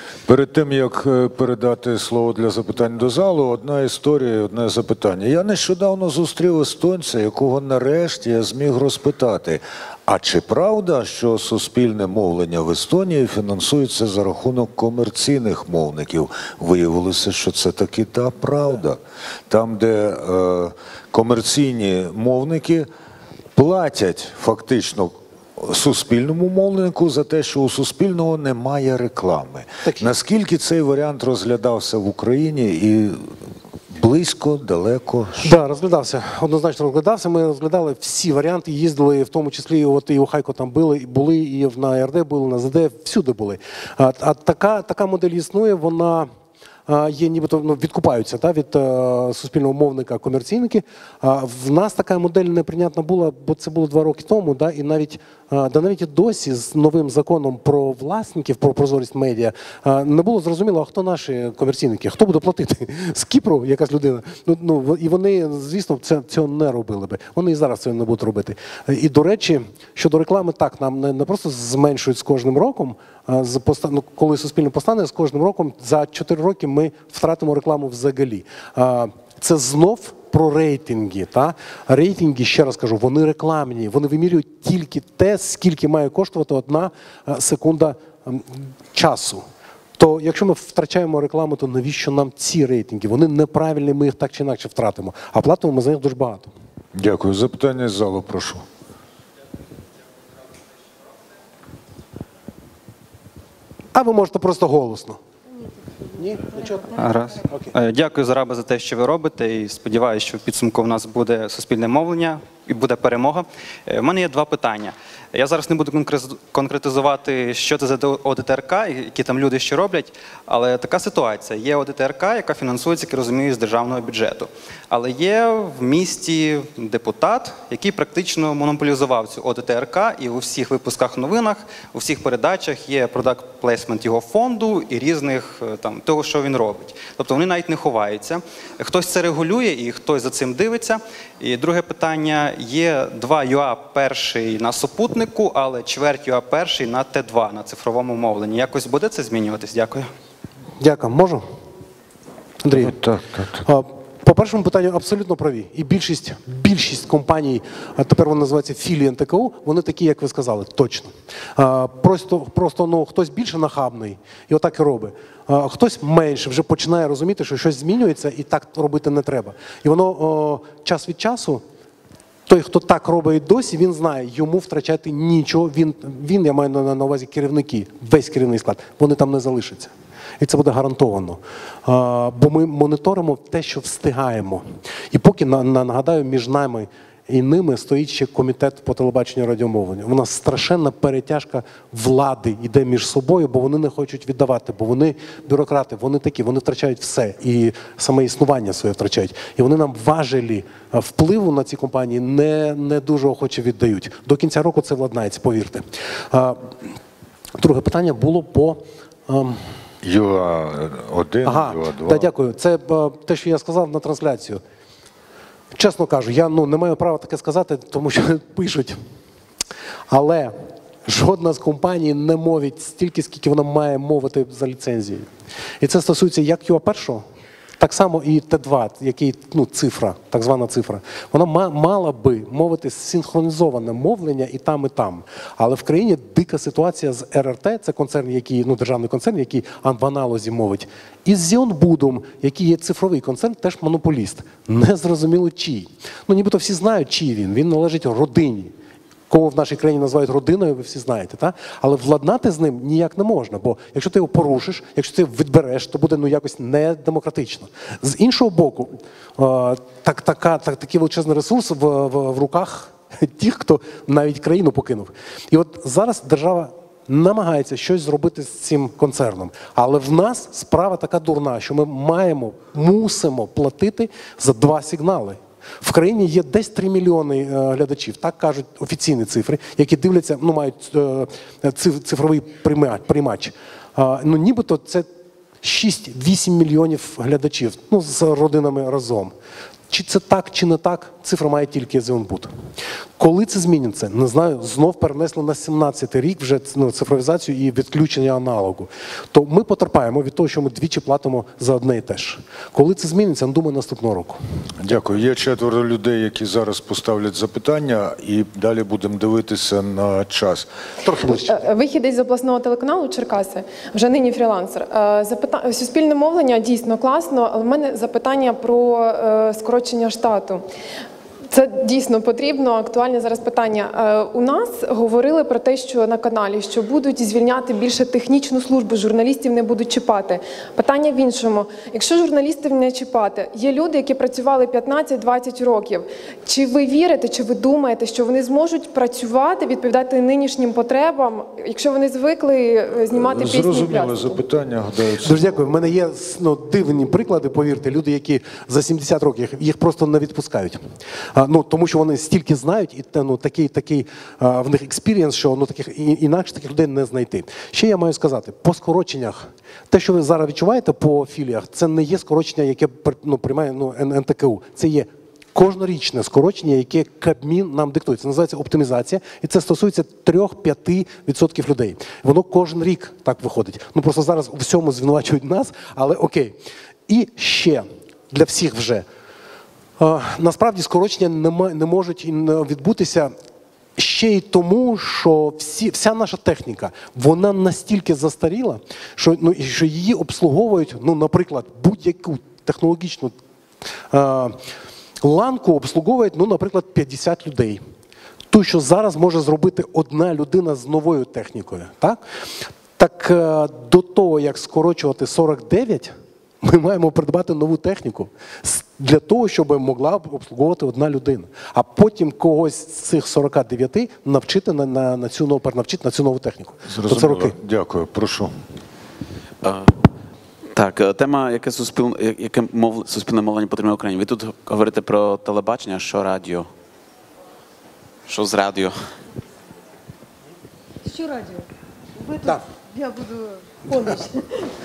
Перед тим як е, передати слово для запитань до залу, одна історія, одне запитання. Я нещодавно зустрів естонця, якого нарешті я зміг розпитати. А чи правда, що суспільне мовлення в Естонії фінансується за рахунок комерційних мовників? Виявилося, що це таки та правда. Там, де е, комерційні мовники платять фактично суспільному мовнику за те, що у суспільного немає реклами. Наскільки цей варіант розглядався в Україні і близько, далеко? Да, розглядався. Однозначно розглядався. Ми розглядали всі варіанти, їздили, в тому числі от і у Хайко там були, були, і на РД були, на ЗД, всюди були. А, а така, така модель існує, вона. Є нібито ну, відкупаються та, від е, суспільного мовника комерційники. В нас така модель неприйнятна була, бо це було два роки тому. Да, і навіть а, да навіть і досі з новим законом про власників, про прозорість медіа, а, не було зрозуміло, а хто наші комерційники, хто буде платити з Кіпру, якась людина. Ну, ну і вони, звісно, це цього не робили би. Вони і зараз цього не будуть робити. І до речі, щодо реклами, так нам не, не просто зменшують з кожним роком. З поста- ну, коли суспільне постане, з кожним роком за 4 роки ми втратимо рекламу взагалі. Це знов про рейтинги. Та? Рейтинги, ще раз кажу, вони рекламні, вони вимірюють тільки те, скільки має коштувати одна секунда часу. То якщо ми втрачаємо рекламу, то навіщо нам ці рейтинги? Вони неправильні, ми їх так чи інакше втратимо. А платимо ми за них дуже багато. Дякую. Запитання з залу, прошу. А ви можете просто голосно. Ні, нічого. Раз. Окей. Дякую Зараба за те, що ви робите, і сподіваюся, що в підсумку в нас буде суспільне мовлення і буде перемога. У мене є два питання. Я зараз не буду конкретизувати, що це за ОДТРК, які там люди що роблять, але така ситуація. Є ОДТРК, яка фінансується, як я розумію, з державного бюджету. Але є в місті депутат, який практично монополізував цю ОДТРК, і у всіх випусках новинах, у всіх передачах є продакт плейсмент його фонду і різних е, там того, що він робить. Тобто вони навіть не ховаються. Хтось це регулює і хтось за цим дивиться. І друге питання: є два ЮА перший на супутнику, але чверть ЮА перший на Т2, на цифровому мовленні. Якось буде це змінюватись? Дякую. Дякую. Можу? Андрій. Так, так, так. По першому питанню абсолютно праві. І більшість, більшість компаній, а тепер вони називаються філії НТКУ, вони такі, як ви сказали, точно. А, Просто, просто ну, хтось більше нахабний і отак і робить. А, Хтось менше вже починає розуміти, що щось змінюється і так робити не треба. І воно о, час від часу. Той, хто так робить досі, він знає, йому втрачати нічого. Він, він я маю на, на увазі керівники, весь керівний склад, вони там не залишаться. І це буде гарантовано. Бо ми моніторимо те, що встигаємо. І поки на, нагадаю, між нами і ними стоїть ще комітет по телебаченню радіомовленню. У нас страшенна перетяжка влади йде між собою, бо вони не хочуть віддавати, бо вони бюрократи, вони такі, вони втрачають все і саме існування своє втрачають. І вони нам важелі впливу на ці компанії не, не дуже охоче віддають. До кінця року це владнається, повірте. А, друге питання було по. ем, ЮА-1, Ага, ЮА-2. та, дякую. Це е, те, що я сказав на трансляцію. Чесно кажу, я ну, не маю права таке сказати, тому що пишуть. Але жодна з компаній не мовить стільки, скільки вона має мовити за ліцензією. І це стосується як ЮА першого, так само і Т2, який ну, цифра, так звана цифра. Вона ма- мала би мовити синхронізоване мовлення і там, і там. Але в країні дика ситуація з РРТ, це концерн, який ну державний концерн, який в аналозі мовить, і з Зіонбудом, який є цифровий концерн, теж монополіст. Не зрозуміло чий. Ну нібито всі знають, чий він. Він належить родині. Кого в нашій країні називають родиною, ви всі знаєте, та? але владнати з ним ніяк не можна, бо якщо ти його порушиш, якщо ти відбереш, то буде ну якось недемократично. З іншого боку, е, так, така, так, такий величезний ресурс в, в, в руках тих, хто навіть країну покинув. І от зараз держава намагається щось зробити з цим концерном. Але в нас справа така дурна, що ми маємо, мусимо платити за два сигнали. В країні є десь 3 мільйони е, глядачів, так кажуть офіційні цифри, які дивляться, ну мають е, цифровий приймач. Ну нібито це 6-8 мільйонів глядачів, ну з родинами разом. Чи це так, чи не так, цифра має тільки Зеонбуд. Коли це зміниться, не знаю, знов перенесли на 17-й рік вже ну, цифровізацію і відключення аналогу. То ми потерпаємо від того, що ми двічі платимо за одне і те ж. Коли це зміниться, думаю, наступного року. Дякую. Є четверо людей, які зараз поставлять запитання, і далі будемо дивитися на час. Трохи ближче. Е, Вихід із обласного телеканалу Черкаси, вже нині фрілансер. Е, Запита... Суспільне мовлення дійсно класно, але в мене запитання про е, скорочення штату. Це дійсно потрібно. Актуальне зараз питання. Е, У нас говорили про те, що на каналі що будуть звільняти більше технічну службу, журналістів не будуть чіпати. Питання в іншому: якщо журналістів не чіпати, є люди, які працювали 15-20 років. Чи ви вірите, чи ви думаєте, що вони зможуть працювати, відповідати нинішнім потребам, якщо вони звикли е, знімати пісні? пляски? запитання, гадаю. Дуже дякую. В мене є ну, дивні приклади, повірте, люди, які за 70 років їх просто не відпускають. Ну, тому що вони стільки знають, і ну, такий, такий в них експірієнс, що ну, таких, інакше таких людей не знайти. Ще я маю сказати, по скороченнях, те, що ви зараз відчуваєте по філіях, це не є скорочення, яке ну, приймає ну, НТКУ. Це є кожнорічне скорочення, яке Кабмін нам диктує. Це називається оптимізація, і це стосується 3-5% людей. Воно кожен рік так виходить. Ну просто зараз у всьому звинувачують нас, але окей. І ще для всіх вже. Е, Насправді скорочення не, можуть відбутися ще й тому, що всі, вся наша техніка вона настільки застаріла, що, ну, що її обслуговують, ну, наприклад, будь-яку технологічну е, ланку обслуговують, ну, наприклад, 50 людей. Ту, що зараз може зробити одна людина з новою технікою. Так, так е, до того, як скорочувати 49, ми маємо придбати нову техніку для того, щоб могла б обслуговувати одна людина. А потім когось з цих 49 навчити на, на, на цю нову перенавчити на цю нову техніку. То це Зрозуміло. роки. Дякую, прошу. Так, е, тема, яке суспільне, яке мов, суспільне мовлення потрібно Україні. Ви тут говорите про телебачення, що радіо? Що з радіо? Що радіо? Ви тут, да. я буду поміч.